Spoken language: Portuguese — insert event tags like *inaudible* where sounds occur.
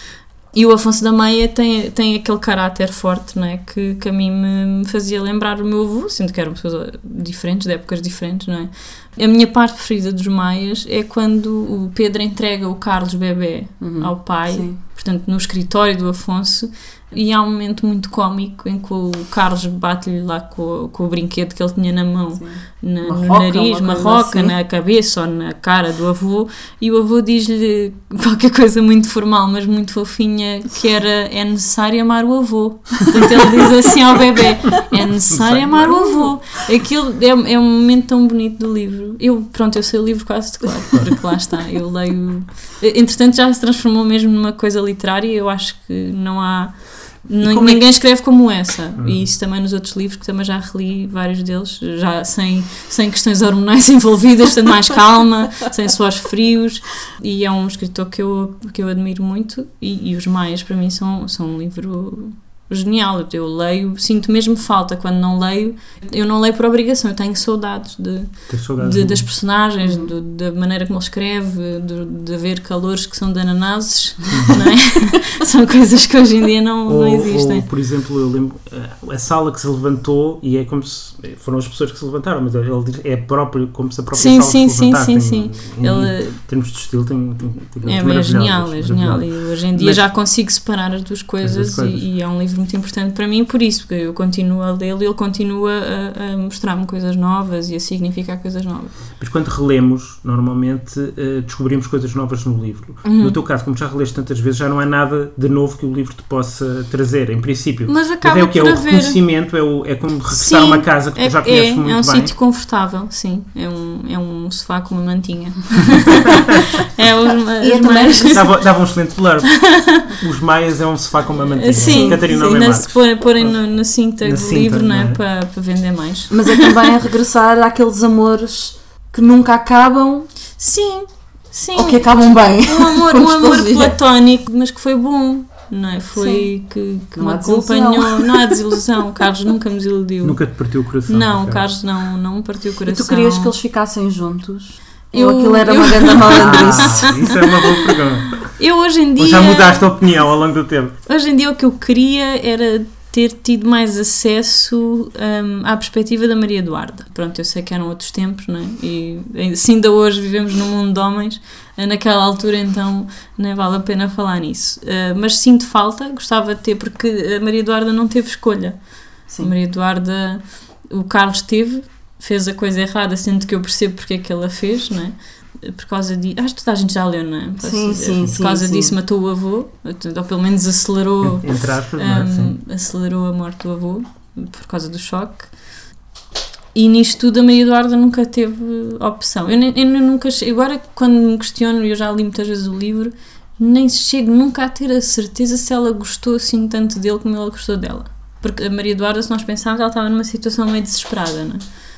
E o Afonso da Meia tem, tem aquele caráter forte, não é? Que, que a mim me fazia lembrar o meu avô, sendo que eram pessoas diferentes, de épocas diferentes, não é? A minha parte preferida dos Maias é quando o Pedro entrega o Carlos bebê uhum, ao pai, sim. portanto, no escritório do Afonso, e há um momento muito cómico em que o Carlos bate-lhe lá com, com o brinquedo que ele tinha na mão, na, no nariz, uma, roca, assim. na cabeça ou na cara do avô, e o avô diz-lhe *laughs* qualquer coisa muito formal, mas muito fofinha, que era é necessário amar o avô. Portanto, ele diz assim ao bebê: é necessário amar o avô. Aquilo é, é um momento tão bonito do livro. Eu, pronto, eu sei o livro quase de claro, *laughs* porque lá está, eu leio. Entretanto, já se transformou mesmo numa coisa literária, eu acho que não há ninguém é escreve como essa. Uhum. E isso também nos outros livros, que também já reli vários deles, já sem, sem questões hormonais *laughs* envolvidas, sendo mais calma, sem suores frios. E é um escritor que eu, que eu admiro muito. E, e Os Maias, para mim, são, são um livro genial. Eu leio, sinto mesmo falta quando não leio. Eu não leio por obrigação, eu tenho saudades de, saudades de das personagens, uhum. de, da maneira como ele escreve, de, de ver calores que são de ananases, uhum. *laughs* não é? *laughs* são coisas que hoje em dia não, ou, não existem. Ou, por exemplo, eu lembro a sala que se levantou e é como se foram as pessoas que se levantaram, mas ele diz, é próprio, como se a própria sim, sala sim, se levantasse. Sim, sim, sim. Em, ele, em termos de estilo, tem, tem, tem é, é genial, é genial. E hoje em dia mas, já consigo separar as duas coisas, as duas coisas. E, e é um livro muito importante para mim por isso, porque eu continuo a lê-lo e ele continua a, a mostrar-me coisas novas e a significar coisas novas. Mas quando relemos, normalmente uh, descobrimos coisas novas no livro. Uhum. No teu caso, como já releste tantas vezes, já não há nada de novo que o livro te possa trazer, em princípio. Mas acaba Mas é o que é o reconhecimento, é, o, é como regressar uma casa que é, tu já conheces é, muito bem. É um sítio confortável, sim. É um, é um sofá com uma mantinha. *laughs* é os, os maias... dava, dava um excelente blurb. Os maias é um sofá com uma mantinha. Sim, Catarina sim, se porem, porem no, na cinta na do cinta, livro, não é? Para, para vender mais. Mas é também regressar àqueles amores que nunca acabam. Sim, sim. Ou que acabam bem. Um amor, *laughs* um amor platónico, mas que foi bom não é? Foi que, que me acompanhou. *laughs* Não há desilusão, o Carlos nunca me desiludiu. Nunca te partiu o coração. Não, o Carlos não, não me partiu o coração. E tu querias que eles ficassem juntos? Eu, Ou aquilo era eu, uma grande malandrice? *laughs* Ah, isso é uma boa pergunta. Eu hoje em dia. Ou já mudaste a opinião ao longo do tempo? Hoje em dia o que eu queria era ter tido mais acesso um, à perspectiva da Maria Eduarda. Pronto, eu sei que eram outros tempos, não é? E assim ainda hoje vivemos num mundo de homens, eh, naquela altura então nem vale a pena falar nisso. Uh, mas sinto falta, gostava de ter, porque a Maria Eduarda não teve escolha. Sim. A Maria Eduarda, o Carlos teve, fez a coisa errada, sendo que eu percebo porque é que ela fez, não é? por causa de. Acho que toda a gente já leu, não é? Sim, sim, por causa sim, disso sim. matou o avô, ou pelo menos acelerou. *laughs* Entre aspas, é? um, acelerou a morte do avô por causa do choque. E nisto tudo a Maria Eduarda nunca teve opção. Eu, eu nunca. Agora, quando me questiono, eu já li muitas vezes o livro, nem chego nunca a ter a certeza se ela gostou assim tanto dele como ele gostou dela. Porque a Maria Eduarda, se nós pensarmos, ela estava numa situação meio desesperada, não é?